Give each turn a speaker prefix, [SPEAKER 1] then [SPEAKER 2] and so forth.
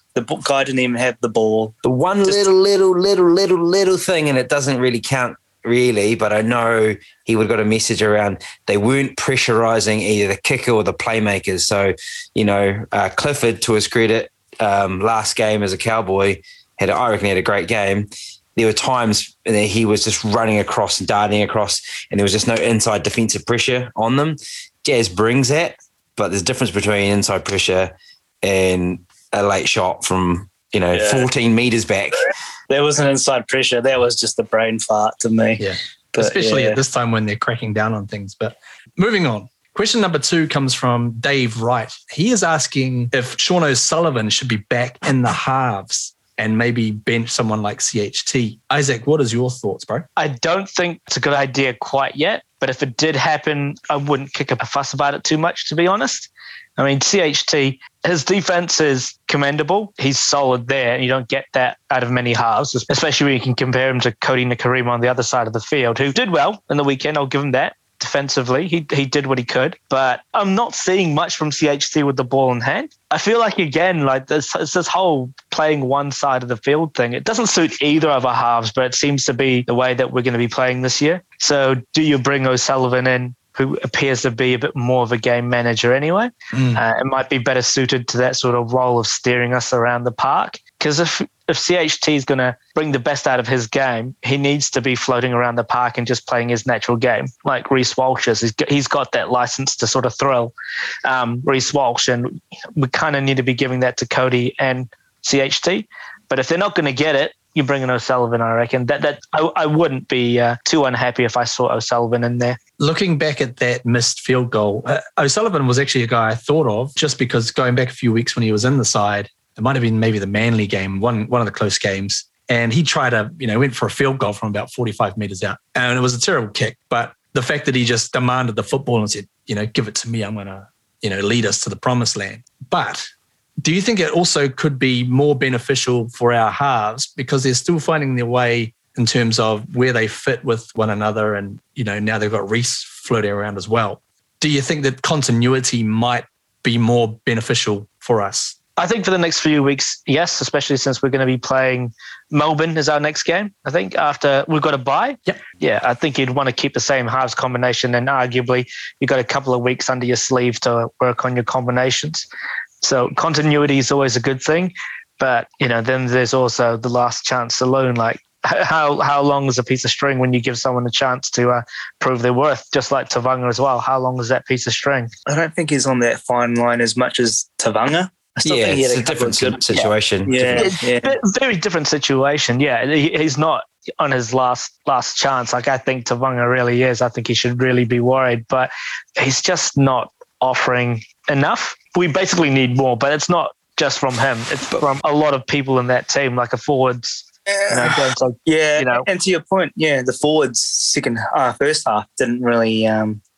[SPEAKER 1] the guy didn't even have the ball.
[SPEAKER 2] The one
[SPEAKER 1] Just-
[SPEAKER 2] little, little, little, little, little thing, and it doesn't really count really, but I know he would have got a message around they weren't pressurizing either the kicker or the playmakers. So, you know, uh, Clifford, to his credit, um, last game as a Cowboy, had I reckon he had a great game. There were times that he was just running across and darting across, and there was just no inside defensive pressure on them. Jazz brings that, but there's a difference between inside pressure and a late shot from you know
[SPEAKER 1] Yeah.
[SPEAKER 2] 14 meters back.
[SPEAKER 1] There wasn't inside pressure. That was just a brain fart to me.
[SPEAKER 3] Yeah.
[SPEAKER 1] But,
[SPEAKER 3] especially
[SPEAKER 1] yeah.
[SPEAKER 3] at this time when they're cracking down on things. But moving on. Question number two comes from Dave Wright. He is asking if Sean O'Sullivan should be back in the halves and maybe bench someone like CHT. Isaac, what is your thoughts, bro?
[SPEAKER 4] I don't think it's a good idea quite yet, but if it did happen, I wouldn't kick up a fuss about it too much, to be honest. I mean, CHT, his defense is commendable. He's solid there, and you don't get that out of many halves, especially when you can compare him to Cody Nikorima on the other side of the field, who did well in the weekend. I'll give him that. Defensively, he, he did what he could, but I'm not seeing much from CHT with the ball in hand. I feel like, again, like this, it's this whole playing one side of the field thing. It doesn't suit either of our halves, but it seems to be the way that we're going to be playing this year. So, do you bring O'Sullivan in, who appears to be a bit more of a game manager anyway?
[SPEAKER 3] Mm.
[SPEAKER 4] Uh, it might be better suited to that sort of role of steering us around the park. Because if if CHT is going to bring the best out of his game, he needs to be floating around the park and just playing his natural game, like Reece Walsh is. He's got, he's got that license to sort of thrill um, Reece Walsh, and we kind of need to be giving that to Cody and CHT. But if they're not going to get it, you bring in O'Sullivan. I reckon that that I, I wouldn't be uh, too unhappy if I saw O'Sullivan in there.
[SPEAKER 3] Looking back at that missed field goal, uh, O'Sullivan was actually a guy I thought of just because going back a few weeks when he was in the side, it might have been maybe the Manly game, one one of the close games, and he tried to, you know, went for a field goal from about 45 meters out, and it was a terrible kick. But the fact that he just demanded the football and said, you know, give it to me, I'm gonna, you know, lead us to the promised land. But do you think it also could be more beneficial for our halves because they're still finding their way in terms of where they fit with one another and you know now they've got Reece floating around as well. Do you think that continuity might be more beneficial for us?
[SPEAKER 4] I think for the next few weeks, yes, especially since we're going to be playing Melbourne as our next game. I think after we've got a bye.
[SPEAKER 3] Yep.
[SPEAKER 4] Yeah, I think you'd want to keep the same halves combination, and arguably you've got a couple of weeks under your sleeve to work on your combinations. So continuity is always a good thing, but you know then there's also the last chance alone. Like how how long is a piece of string when you give someone a chance to uh, prove their worth? Just like Tavanga as well. How long is that piece of string?
[SPEAKER 1] I don't think he's on that fine line as much as Tavanga. I still
[SPEAKER 2] yeah,
[SPEAKER 1] think he had
[SPEAKER 2] it's a
[SPEAKER 1] couple
[SPEAKER 2] different
[SPEAKER 1] good-
[SPEAKER 2] situation.
[SPEAKER 1] Yeah,
[SPEAKER 2] Different-
[SPEAKER 1] yeah.
[SPEAKER 4] Ve- very different situation. Yeah, he, he's not on his last last chance. Like I think Tavanga really is. I think he should really be worried, but he's just not offering enough. We basically need more, but it's not just from him. It's from a lot of people in that team, like a forwards. You know, like
[SPEAKER 1] Yeah,
[SPEAKER 4] you know.
[SPEAKER 1] and to your point, yeah, the forwards second uh, first half didn't really um,